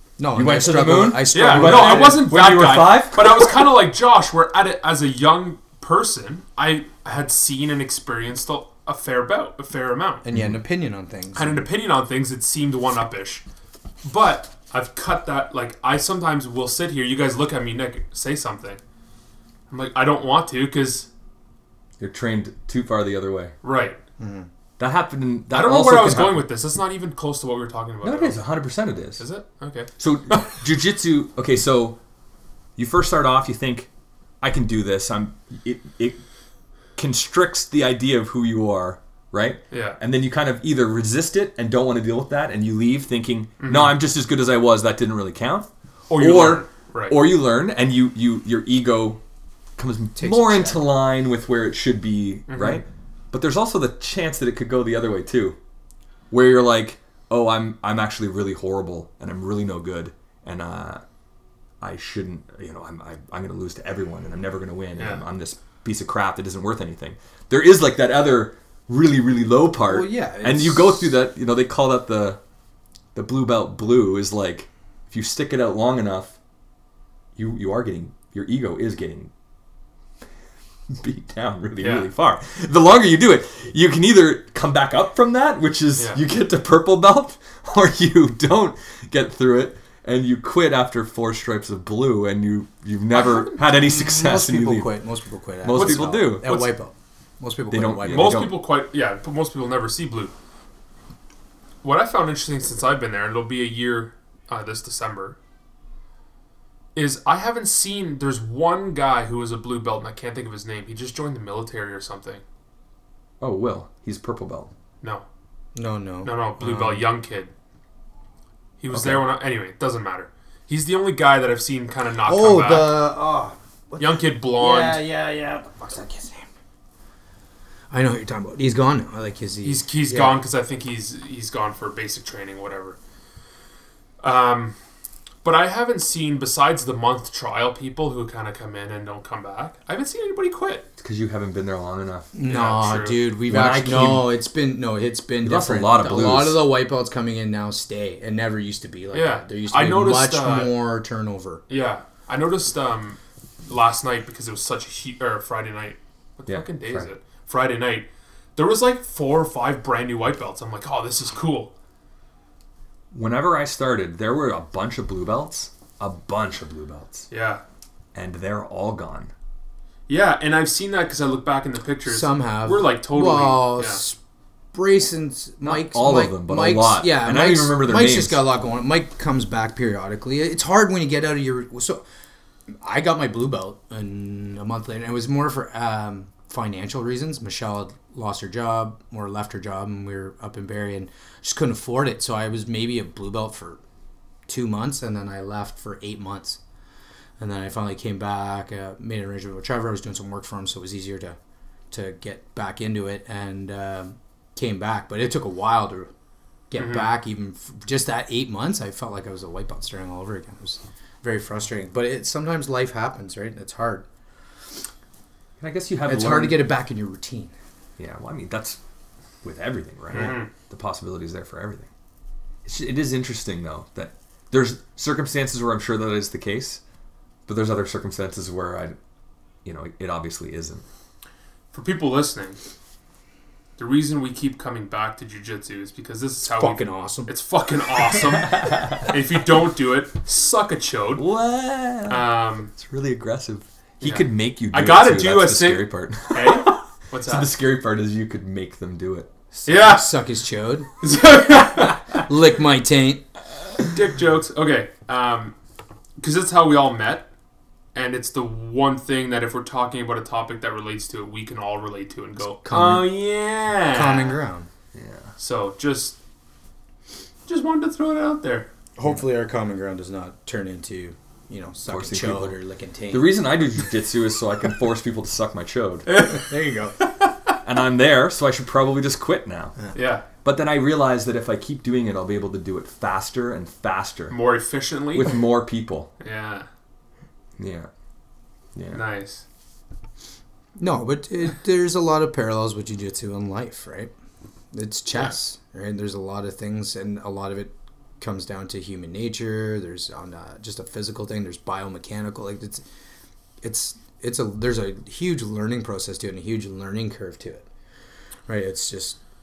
No, You I went to the moon? I Yeah, struggled. went no, I it wasn't when that you were guy. five? But I was kind of like Josh, where at it as a young person, I had seen and experienced a, a fair bout, a fair amount. and you had an opinion on things. had an opinion on things that seemed one upish. But I've cut that. Like I sometimes will sit here. You guys look at me, Nick, say something. I'm like, I don't want to, because You're trained too far the other way. right. Mm-hmm. That happened. In, that I don't know where I can was going with this. That's not even close to what we were talking about. No, at it all. is 100. percent It is. Is it? Okay. So jujitsu. Okay, so you first start off, you think, I can do this. I'm. It it constricts the idea of who you are, right? Yeah. And then you kind of either resist it and don't want to deal with that, and you leave thinking, Mm-hmm. no, I'm just as good as I was. That didn't really count. Or you learn. Right. or you learn, and you you your ego comes Takes more into line with where it should be, Mm-hmm. right? But there's also the chance that it could go the other way too, where you're like, oh, I'm I'm actually really horrible, and I'm really no good, and uh, I shouldn't, you know, I'm I, I'm going to lose to everyone, and I'm never going to win, and I'm, I'm this piece of crap that isn't worth anything. There is like that other really really low part, Well, yeah, and you go through that. You know, they call that the the blue belt blue is like if you stick it out long enough, you you are getting your ego is getting beat down really Yeah. really far. The longer you do it, you can either come back up from that, which is Yeah. you get to purple belt, or you don't get through it and you quit after four stripes of blue and you you've never had any success Most and you people leave. quit. Most people quit. At Most people do. At What's- white belt. Most people They don't- white yeah, most don't. people quite yeah but most people never see blue what i found interesting since i've been there and it'll be a year uh, this december is i haven't seen there's one guy who is a blue belt and i can't think of his name he just joined the military or something Oh, Will, he's purple belt. no No, no, no no blue Um, belt young kid he was Okay. there when I, anyway it doesn't matter he's the only guy that i've seen kind of not Oh, come back the oh, young kid blonde yeah, yeah, yeah. What the fuck's that kid's name? I know what you're talking about. He's gone now. Like is he? He's he's yeah. gone because I think he's he's gone for basic training, whatever. Um, but I haven't seen besides the month trial people who kind of come in and don't come back. I haven't seen anybody quit. Because you haven't been there long enough. No, Yeah, dude, we've When actually came- no. It's been no. It's been lost a lot of a lot of the white belts coming in now stay. It never used to be like Yeah. that. There used to I be noticed, much uh, more turnover. Yeah, I noticed um last night because it was such a heat or Friday night. What Yeah, fucking day is it? Friday night. There was like four or five brand new white belts. I'm like, oh, this is cool. Whenever I started, there were a bunch of blue belts, a bunch of blue belts, Yeah. and they're all gone. Yeah, and I've seen that because I look back in the pictures. Some have. We're like totally. Well, yeah. Brayson's Mike's all of them, but a Mike's, lot. Yeah, And I don't even Mike's- remember their Mike's names. just got a lot going. on. Mike comes back periodically. It's hard when you get out of your so. I got my blue belt and a month later. and It was more for um, financial reasons. Michelle had lost her job or left her job, and we were up in Barrie and just couldn't afford it. So I was maybe a blue belt for two months, and then I left for eight months. And then I finally came back, uh, made an arrangement with Trevor. I was doing some work for him, so it was easier to to get back into it, and um, came back. But it took a while to get back. Even f- just that eight months, I felt like I was a white belt starting all over again. It was very frustrating. But it sometimes life happens, right? It's hard. And I guess you have. It's hard to get it back in your routine. Yeah, well, I mean that's with everything, right? Mhm. The possibilities there for everything. It's, it is interesting though that there's circumstances where I'm sure that is the case, but there's other circumstances where I, you know, it obviously isn't. For people listening, the reason we keep coming back to jujitsu is because this is how Fucking we, awesome. It's fucking awesome. if you don't do it, suck a chode. What? Um, it's really aggressive. He yeah. could make you. Do I gotta it too. do That's a the sing- scary part. hey, what's so the scary part is you could make them do it. Yeah, Suck his chode. Lick my taint. dick jokes. Okay, um, because that's how we all met, and it's the one thing that if we're talking about a topic that relates to it, we can all relate to and go, common- oh yeah, Common ground. Yeah. So just, just wanted to throw it out there. Hopefully, our common ground does not turn into, you know, sucking Forcing chode people. or licking taint. The reason I do jujitsu is so I can force people to suck my chode, there you go. and I'm there, so I should probably just quit now. Yeah, But then I realize that if I keep doing it, I'll be able to do it faster and faster more efficiently. with more people. yeah, Yeah. Yeah. nice. No, but it, there's a lot of parallels with jiu-jitsu in life, right? It's chess, right? There's a lot of things, and a lot of it comes down to human nature. There's on uh, just a physical thing. There's biomechanical. Like it's it's it's a there's a huge learning process to it and a huge learning curve to it. Right. It's just